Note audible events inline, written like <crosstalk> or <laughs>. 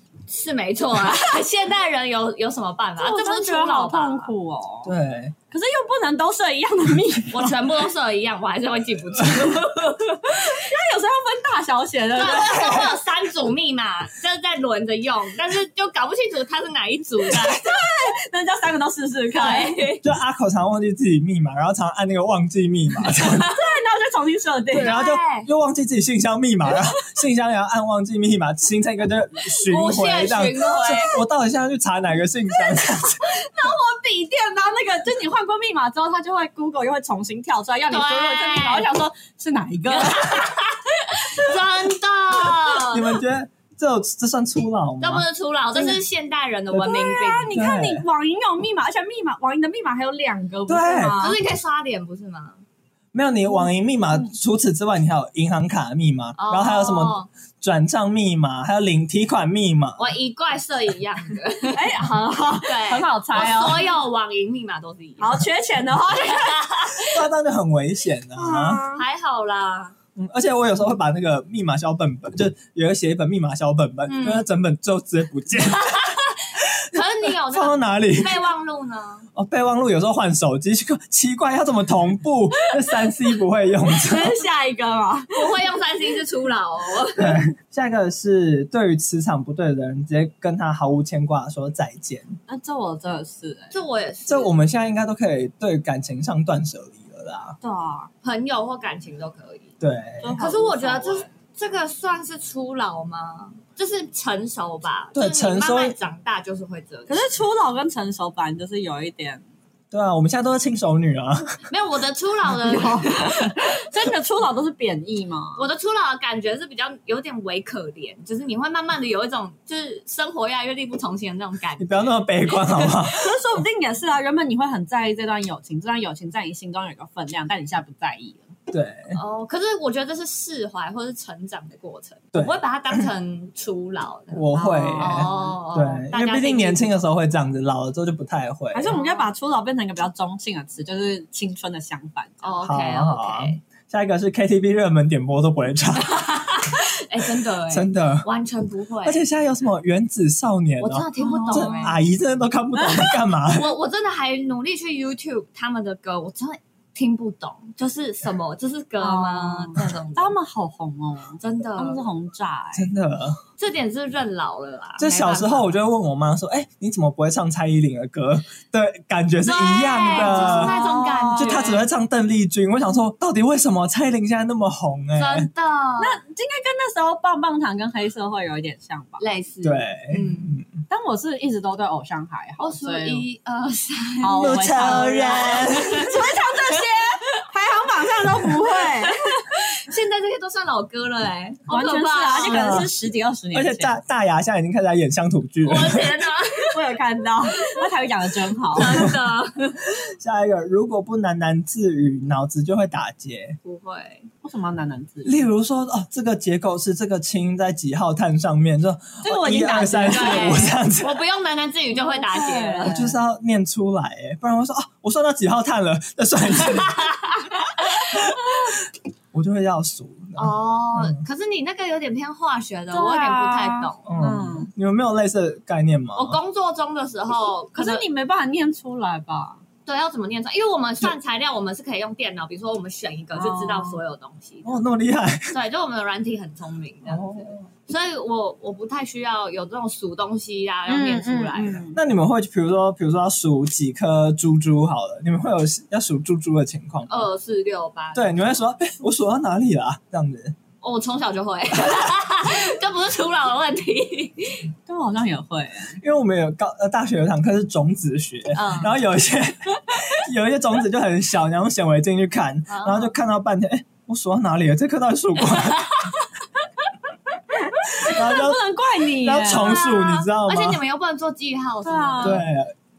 是没错 <laughs> 啊。现代人有有什么办法？这我不真是哦初觉得老好吧痛？苦哦。对，可是又不能都射一样的蜜，我全部都射一样，我还是会记不 <laughs> 住。它有时候要分大小写，对对不啊，对？那时候会有三组密码，就是在轮着用，但是就搞不清楚它是哪一组的。那叫三个都试试看，对，就阿口常忘记自己密码，然后常按那个忘记密码， <laughs> 那我就重新设定。对，然后就又忘记自己信箱密码，然后信箱也要按忘记密码，形成一个就是巡无回限这样。巡回我到底现在去查哪个信箱？ <laughs> 笔电然后那个，就是你换过密码之后，它就会 Google 又会重新跳出来要你输入这密码。我对想说，是哪一个？真的，你们觉得这这算初老这不吗？是初老，这是现代人的文明那病。你看对你网银有密码，而且密码网银的密码还有两个，不对是吗可？是你可以刷脸，不是吗？没有，你网银密码，除此之外，你还有银行卡密码，然后还有什么哦？转账密码，还有领提款密码。我一怪射一样 <laughs> 的，哎，很好，对，很好猜我哦。所有网银密码都是一样，好，缺钱的话，对啊，这样就很危险啊！ <laughs> 还好啦。嗯，而且我有时候会把那个密码小本本，就有人写一本密码小本本，嗯就是整本就直接不见， <laughs> 可是你有那放个到哪里？备忘录呢？哦，备忘录有时候换手机，奇怪要怎么同步？那三 C 不会用。这是下一个嘛？不会用三星是初老哦。对， <laughs> 下一个是对于磁场不对的人，直接跟他毫无牵挂地说再见。 <laughs> 那这我真的是哎， <laughs> 这我也是，这我们现在应该都可以对感情上断舍离了啦。对啊，朋友或感情都可以。对，可是我觉得这是是这个算是初老吗？就是成熟吧，对就是你成熟慢慢长大就是会这样。可是初老跟成熟版就是有一点，对啊，我们现在都是轻熟女啊。没 <laughs> 有我的初老的，所以你的初老都是贬义吗？我的初老的感觉是比较有点微可怜，就是你会慢慢的有一种就是生活越来越力不从心的那种感觉。你不要那么悲观好不好？可是说不定也是啊，原本你会很在意这段友情，这段友情在你心中有一个分量，但你现在不在意了。对，哦，可是我觉得这是释怀或是成长的过程，对我不会把它当成初老的。我会耶、哦，对，因为毕竟年轻的时候会这样子，老了之后就不太啊会。还是我们要把初老变成一个比较中性的词，就是青春的相反。候好哦 OK 啊好啊 OK，下一个是 KTV 热门点播都不会唱，哎，真 <laughs> 的哎，真的。完全不会而，且现在有什么原子少年我真哦的，听不这懂哎。阿姨真的都看不懂在 <laughs> 干嘛。我我真的还努力去 YouTube 他们的歌，我真的听不懂，就是什 <laughs> 么，这是歌吗？哦这种但他们好红哦，真他们是的，红炸哎、真的，这点是认老了啦。就小时候我就会问我妈说：“哎、你怎么不会唱蔡依林的歌？”对，感觉是没办一法样对就是的。那种感就觉，她只会唱邓丽君，我想说，到底为什么蔡依林现在那么红、哎，真 <laughs> 的那应该跟那时候棒棒糖跟黑社会有一点像吧？类似对，嗯，哦但我是一直都对偶像还好，我数所以一二三，好不我会承唱 <laughs> 认。只会唱这些，排行榜上都不会， <laughs> 现在这些都算老歌了哎，好完可全是啊，怕而哦且可能是十几二十年而且前，大大牙现在已经开始在演乡土剧我了。的天哪，我有看到，那台语讲的真好。真 <laughs> 的下一个，如果不喃喃自语，脑子就会打结。不会，为什么要喃喃自语？例如说，哦，这个结构是这个氢在几号碳上面，就哦这个我已经一打二结了哎三四 <laughs> 五这样子。我不用喃喃自语就会打结了。我就是要念出来，哎，不然我说啊，我算到几号碳了，再算一次，我就会要数。哦嗯，可是你那个有点偏化学的，对啊我有点不太懂。嗯嗯，你们没有类似的概念吗？我工作中的时候，可是能你没办法念出来吧？对要怎么念出来？因为我们算材料，我们是可以用电脑，比如说我们选一个哦就知道所有东西。哦，那么厉害对，就我们的软体很聪明这样哦！所以我我不太需要有这种数东西呀、要念出来。嗯嗯那你们会比如说，比如说要数几颗珠珠好了，你们会有要数珠珠的情况吗？哦二四六八，对，你们会说，哎，我数到哪里啦？这样子，哦我从小就会， <laughs> 这不是初老的问 <laughs> 题。但我好像也会欸，因为我们有高呃大学有一堂课是种子学，嗯，然后有一些有一些种子就很小，你要用显微镜去看，啊然后就看到半天，哎，我数到哪里了？ <laughs> 这颗到底数过？然后不就能怪你耶，然后重数，你知道吗而？且你们又不能做记号什么对对啊的，，